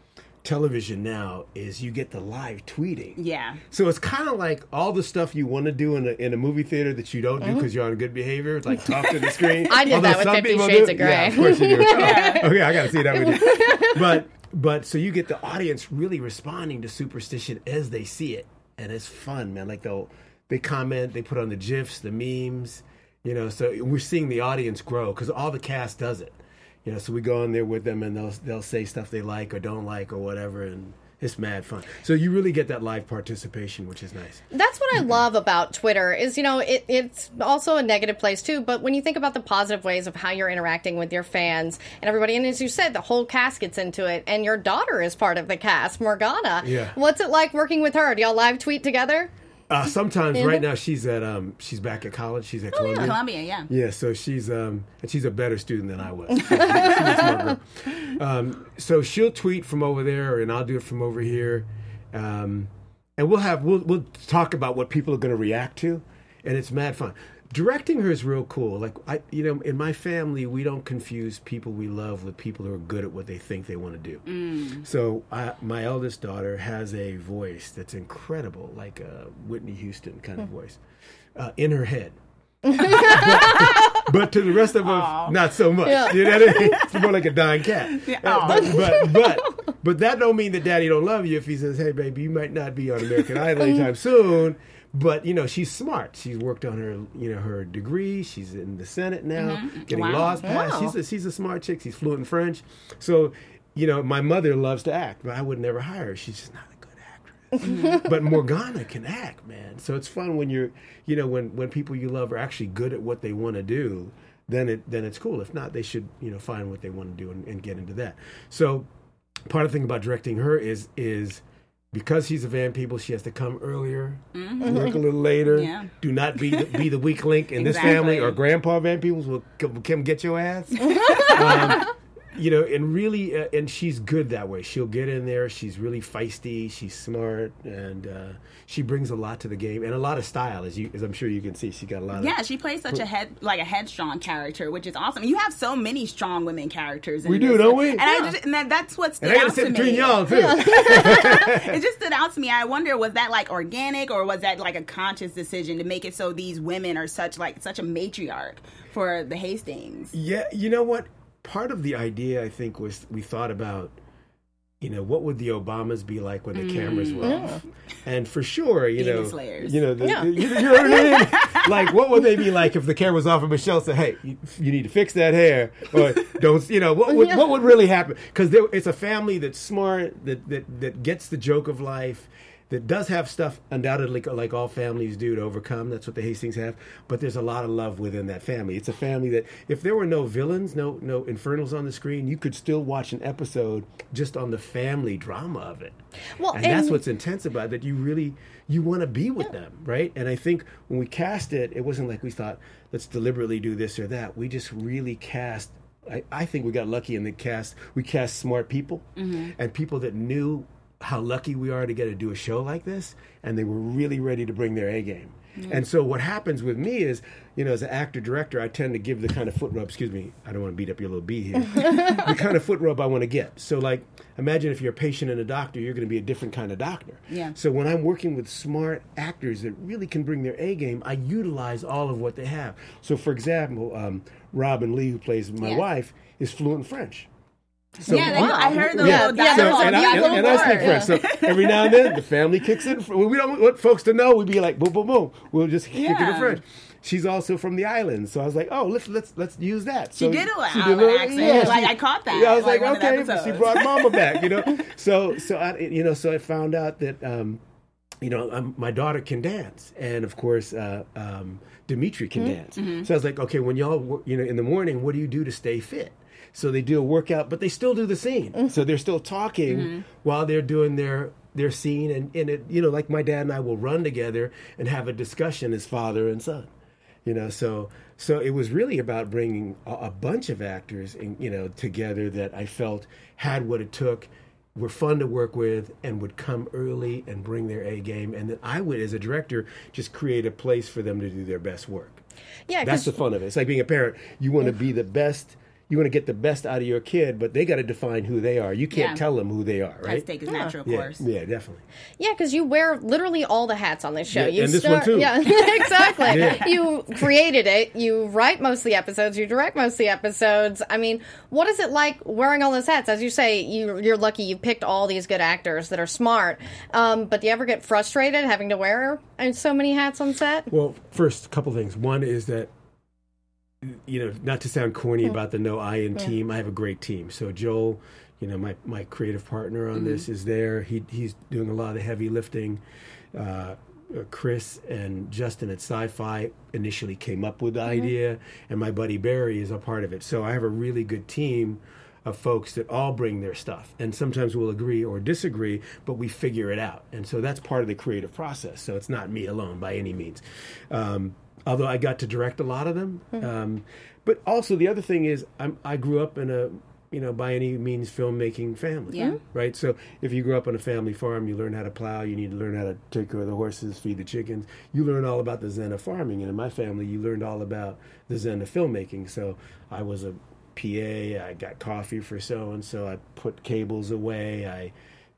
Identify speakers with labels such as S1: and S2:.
S1: television now is you get the live tweeting.
S2: Yeah.
S1: So it's kind of like all the stuff you want to do in a, in a movie theater that you don't do because you're on good behavior. It's like talk to the screen.
S3: Mm-hmm. I did
S1: Although
S3: that with 50 Shades
S1: do-
S3: of Grey.
S1: Yeah, of course you do. okay, I got to see that with you. But but so you get the audience really responding to superstition as they see it, and it's fun, man. Like they'll they comment, they put on the gifs, the memes, you know. So we're seeing the audience grow because all the cast does it. You know, so we go in there with them and they'll they'll say stuff they like or don't like or whatever, and it's mad fun. So you really get that live participation, which is nice.
S3: That's what I love about Twitter is, you know, it, it's also a negative place too. But when you think about the positive ways of how you're interacting with your fans and everybody, and as you said, the whole cast gets into it, and your daughter is part of the cast, Morgana.
S1: Yeah.
S3: What's it like working with her? Do y'all live tweet together?
S1: Uh, sometimes, right now, she's at um, she's back at college. She's at Columbia.
S2: Columbia, yeah.
S1: Yeah, so she's um, and she's a better student than I was. She's a smart girl. Um, so she'll tweet from over there, and I'll do it from over here, um, and we'll have we'll we'll talk about what people are going to react to, and it's mad fun. Directing her is real cool. Like I, you know, in my family, we don't confuse people we love with people who are good at what they think they want to do. So I, my eldest daughter has a voice that's incredible, like a Whitney Houston kind of voice, uh, in her head. but to the rest of us, not so much. You know what I mean? It's more like a dying cat. Uh, but, but but but that don't mean that daddy don't love you if he says, "Hey, baby, you might not be on American Idol anytime soon." But you know she's smart. She's worked on her you know her degree. She's in the Senate now, mm-hmm. getting
S2: Wow.
S1: laws passed.
S3: Wow.
S1: She's a, she's a smart chick. She's fluent in French. So you know my mother loves to act, but I would never hire her. She's just not a good actress mm-hmm. but Morgana can act, man. So it's fun when you're, you know, when when people you love are actually good at what they want to do. Then it then it's cool. If not, they should you know find what they want to do and, and get into that. So part of the thing about directing her is is because she's a Van Peebles, she has to come earlier, work a little later.
S2: Yeah.
S1: Do not be the, be the weak link in this family, or Grandpa Van Peebles will come, come get your ass. um, you know, and really, uh, and she's good that way. She'll get in there. She's really feisty. She's smart, and uh, she brings a lot to the game and a lot of style, as you, as I'm sure you can see. She got a lot of
S2: Yeah, she plays such a head like a headstrong character, which is awesome. You have so many strong women characters. In
S1: We do, don't we?
S2: And I just, and that, that's what stood
S1: And I
S2: out
S1: to sit
S2: to
S1: between
S2: me.
S1: y'all too.
S2: it just stood out to me. I wonder was that like organic or was that like a conscious decision to make it so these women are such like such a matriarch for the Hastings?
S1: Yeah, you know what? Part of the idea, I think, was we thought about, you know, what would the Obamas be like when the mm-hmm. cameras were off? And for sure, you know,
S2: Demon slayers.
S1: you know, the,
S3: Yeah.
S1: you, you know what I mean? like, what would they be like if the camera was off and Michelle said, "Hey, you, you need to fix that hair," or "Don't," you know, what would what would really happen? Because it's a family that's smart, that that that gets the joke of life. That does have stuff undoubtedly like all families do to overcome. That's what the Hastings have. But there's a lot of love within that family. It's a family that if there were no villains, no no infernals on the screen, you could still watch an episode just on the family drama of it.
S3: Well,
S1: and, that's what's intense about it, that you really you want to be with them right and i think when we cast it it wasn't like we thought let's deliberately do this or that we just really cast i, I think we got lucky in the cast we cast smart people mm-hmm. and people that knew how lucky we are to get to do a show like this and they were really ready to bring their a game and so what happens with me is you know as an actor director i tend to give the kind of foot rub excuse me i don't want to beat up your little bee here the kind of foot rub i want to get so like imagine if you're a patient and a doctor you're going to be a different kind of doctor
S2: Yeah.
S1: so when I'm working with smart actors that really can bring their A game, I utilize all of what they have. So for example, um, Robin Lee, who plays my
S2: Yeah.
S1: wife, is fluent in French. So
S2: yeah, they, I heard the
S3: Yeah, yeah,
S1: so, and, I,
S3: yeah,
S1: and, and I speak French. So every now and then, the family kicks in. We don't want folks to know. We'd be like, boom, boom, boom. We'll just kick it in French. She's also from the islands, so I was like, "Oh, let's let's let's use that."
S2: She did a
S1: she
S2: island
S1: little-
S2: accent. Like, I caught that,
S1: Yeah, I was
S2: like,
S1: like,
S2: one of the
S1: "Okay," she brought Mama back, you know. So so I you know so I found out that um, you know um, my daughter can dance, and of course uh, um, Dimitri can dance. So I was like, "Okay, when y'all you know in the morning, what do you do to stay fit?" So they do a workout, but they still do the scene. Mm-hmm. So they're still talking mm-hmm. while they're doing their their scene, and, and it you know like my dad and I will run together and have a discussion as father and son you know? So so it was really about bringing a, a bunch of actors in, you know together that i felt had what it took were fun to work with and would come early and bring their a game. And then i would as a director just create a place for them to do their best work.
S3: Yeah,
S1: that's the fun of it. It's like being a parent. You want to mm. be the best you want to get the best out of your kid but they got to define who they are you can't
S2: Yeah.
S1: tell them who they are right
S2: to take his natural
S1: yeah,
S2: course.
S1: yeah definitely
S3: yeah, because you wear literally all the hats on this show.
S1: Yeah,
S3: you
S1: and this one too.
S3: Yeah, exactly.
S1: Yeah.
S3: You created it. You write most of the episodes. You direct most of the episodes. I mean, what is it like wearing all those hats? As you say, you, you're lucky you picked all these good actors that are smart. Um, but do you ever get frustrated having to wear uh, so many hats on set?
S1: Well, first, a couple things. One is that, you know, not to sound corny about the no I in team, I have a great team. So Joel, you know, my, my creative partner on this is there. He he's doing a lot of the heavy lifting. Uh, Chris and Justin at Sci-Fi initially came up with the idea, and my buddy Barry is a part of it. So I have a really good team of folks that all bring their stuff, and sometimes we'll agree or disagree, but we figure it out. And so that's part of the creative process. So it's not me alone by any means. Um, although I got to direct a lot of them, um, but also the other thing is I'm, I grew up in a you know by any means filmmaking family
S2: Yeah.
S1: right? So if you grew up on a family farm you learn how to plow you need to learn how to take care of the horses feed the chickens. You learn all about the zen of farming. And in my family you learned all about the zen of filmmaking. So i was a pa i got coffee for so and so i put cables away i